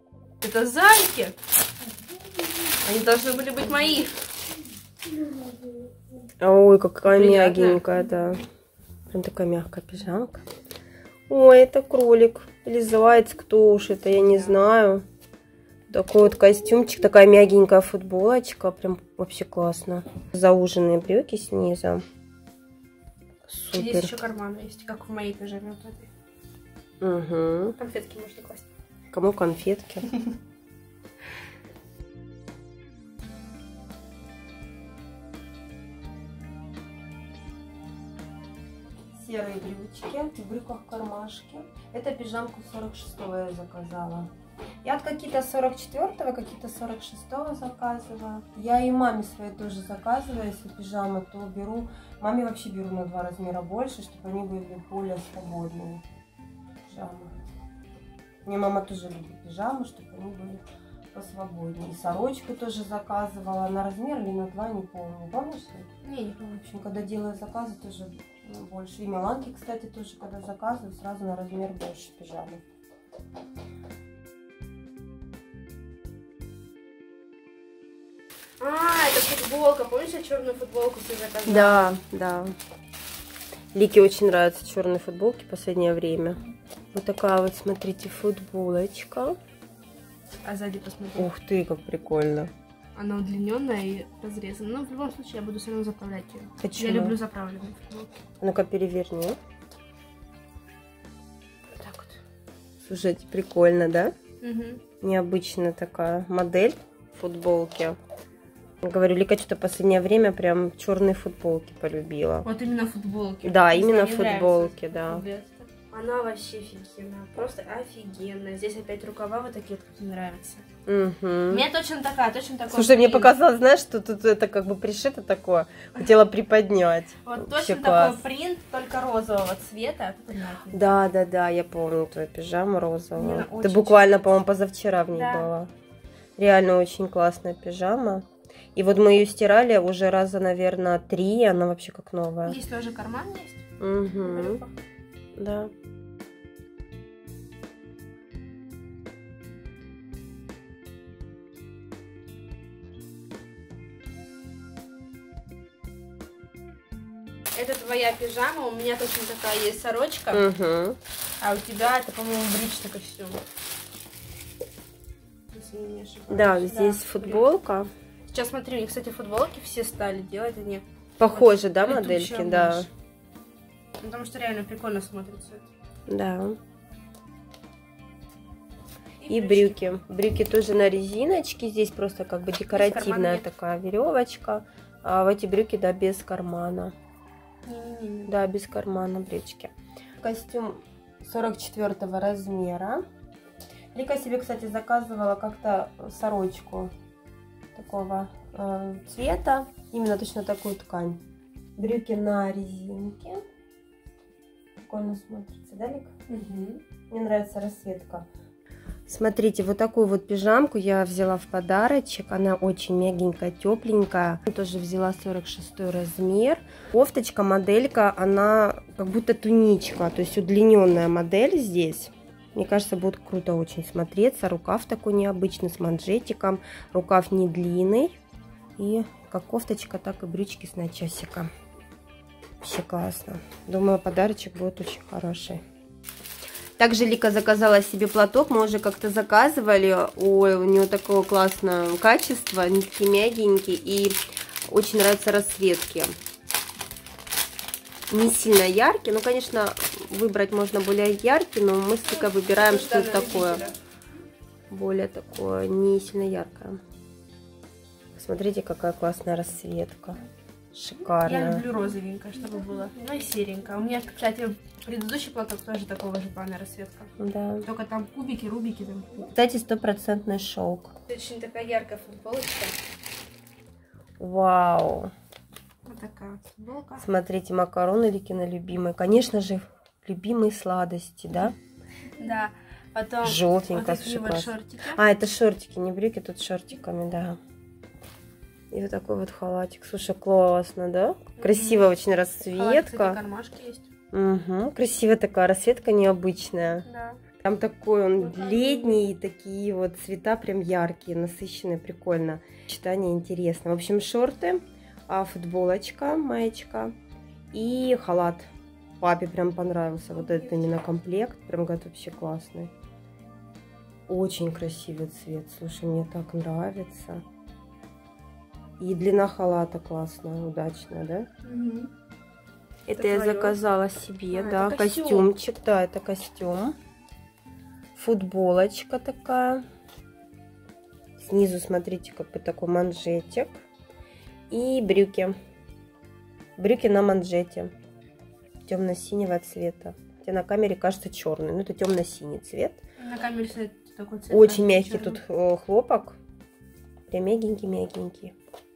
Это зайки. Они должны были быть мои. ой, какая Приятно. мягенькая, да. Прям такая мягкая пижамка. Ой, это кролик или заяц, кто уж это, я не знаю. Такой вот костюмчик, такая мягенькая футболочка, прям вообще классно. Зауженные брюки снизу. И Здесь Супер. еще карманы есть, как в моей пижаме. Угу. Конфетки можно класть. Кому конфетки? серые брючки, в брюках кармашки. Это пижамку 46 я заказала. Я какие-то 44-го, какие-то 46-го заказываю. Я и маме своей тоже заказываю, если пижамы, то беру. Маме вообще беру на два размера больше, чтобы они были более свободные. Пижамы. Мне мама тоже любит пижамы, чтобы они были посвободнее. И сорочку тоже заказывала на размер или на два, не помню. Помнишь? Не, не помню. В общем, когда делаю заказы, тоже ну, больше. И Миланки, кстати, тоже, когда заказываю, сразу на размер больше пижамы. А, это футболка. Помнишь, я черную футболку себе заказала? Да, да. Лике очень нравятся черные футболки в последнее время. Вот такая вот, смотрите, футболочка. А сзади посмотри. Ух ты, как прикольно. Она удлиненная и разрезана. Но в любом случае я буду все равно заправлять ее. Почему? Я люблю заправленные футболки. Ну-ка, переверни. Вот так вот. Слушайте, прикольно, да? Угу. Необычная такая модель футболки. Говорю, Лика что-то последнее время прям черные футболки полюбила. Вот именно футболки. Да, Если именно футболки, нравится, да. Она вообще офигенная. Просто офигенная. Здесь опять рукава вот такие, вот, как мне нравятся. Мгм. Мне точно такая, точно такая. Слушай, мне показалось, знаешь, что тут это как бы пришито такое. Хотела приподнять. Вот точно такой принт, только розового цвета. Да, да, да, я помню твою пижаму розовую. Ты буквально, по-моему, позавчера в ней была. Реально очень классная пижама. И вот мы ее стирали уже раза, наверное, три, она вообще как новая. Здесь тоже карман есть. Угу. Да. Это твоя пижама, у меня точно такая есть сорочка, Угу. а у тебя это, по-моему, брючный костюм. Да, здесь брючный. футболка. Сейчас смотри, у них, кстати, футболки все стали делать, они Похожи, да, летучая модельки? Да. мышь. Ну, Потому что реально прикольно смотрится. Да. И брюки. Брюки тоже на резиночке. Здесь просто как бы декоративная такая веревочка. А в эти брюки, да, без кармана. Не-не-не. Да, без кармана брючки. Костюм 44 размера. Лика себе, кстати, заказывала как-то сорочку такого э, цвета. Именно точно такую ткань. Брюки на резинке. Прикольно смотрится, да, Лика? Мгм. Мне нравится расцветка. Смотрите, вот такую вот пижамку я взяла в подарочек. Она очень мягенькая, тепленькая. Тоже взяла 46 размер. Кофточка, моделька, она как будто туничка, то есть удлиненная модель здесь. Мне кажется, будет круто очень смотреться. Рукав такой необычный, с манжетиком. Рукав не длинный. И как кофточка, так и брючки с начесиком. Вообще классно. Думаю, подарочек будет очень хороший. Также Лика заказала себе платок, мы уже как-то заказывали. Ой, у нее такого классного качества, они такие мягенькие и очень нравятся расцветки. Не сильно яркий, ну, конечно, выбрать можно более яркий, но мы с Ликой выбираем что-то такое, более такое, не сильно яркое. Смотрите, какая классная расцветка. Я Шикарная. люблю розовенькое, чтобы было. Ну и серенькое. У меня, кстати, предыдущий платок тоже такого же плана расцветка. Да. Только там кубики, рубики. Там. Кстати, стопроцентный шелк. Очень такая яркая футболочка. Вау. Вот такая вот футболка. Смотрите, макароны Ликина любимые. Конечно же, любимые сладости, да? Да. Потом Желтенько, вот такие вот шортики. А, это шортики, не брюки, тут шортиками, да. И вот такой вот халатик. Слушай, классно, да? Красиво очень Халат, кстати, расцветка. кармашки есть. Угу. Красивая такая расцветка, необычная. Да. Там такой он Вот летний, и такие вот цвета прям яркие, насыщенные, прикольно. Читание интересно. В общем, шорты, а, футболочка, маечка и халат. Папе прям понравился вот этот именно комплект. Прям говорит, вообще классный. Очень красивый цвет. Слушай, мне так нравится. И длина халата классная, удачная, да? Мгм. Это, Это я заказала себе, А, да, это костюм. костюмчик, да, это костюм. Футболочка такая. Снизу, смотрите, как бы такой манжетик. И брюки. Брюки на манжете. темно-синего цвета. Хотя на камере кажется черный, но это темно-синий цвет. На камере такой цвет. Очень мягкий черный. тут э, хлопок. Прям мягенький-мягенький.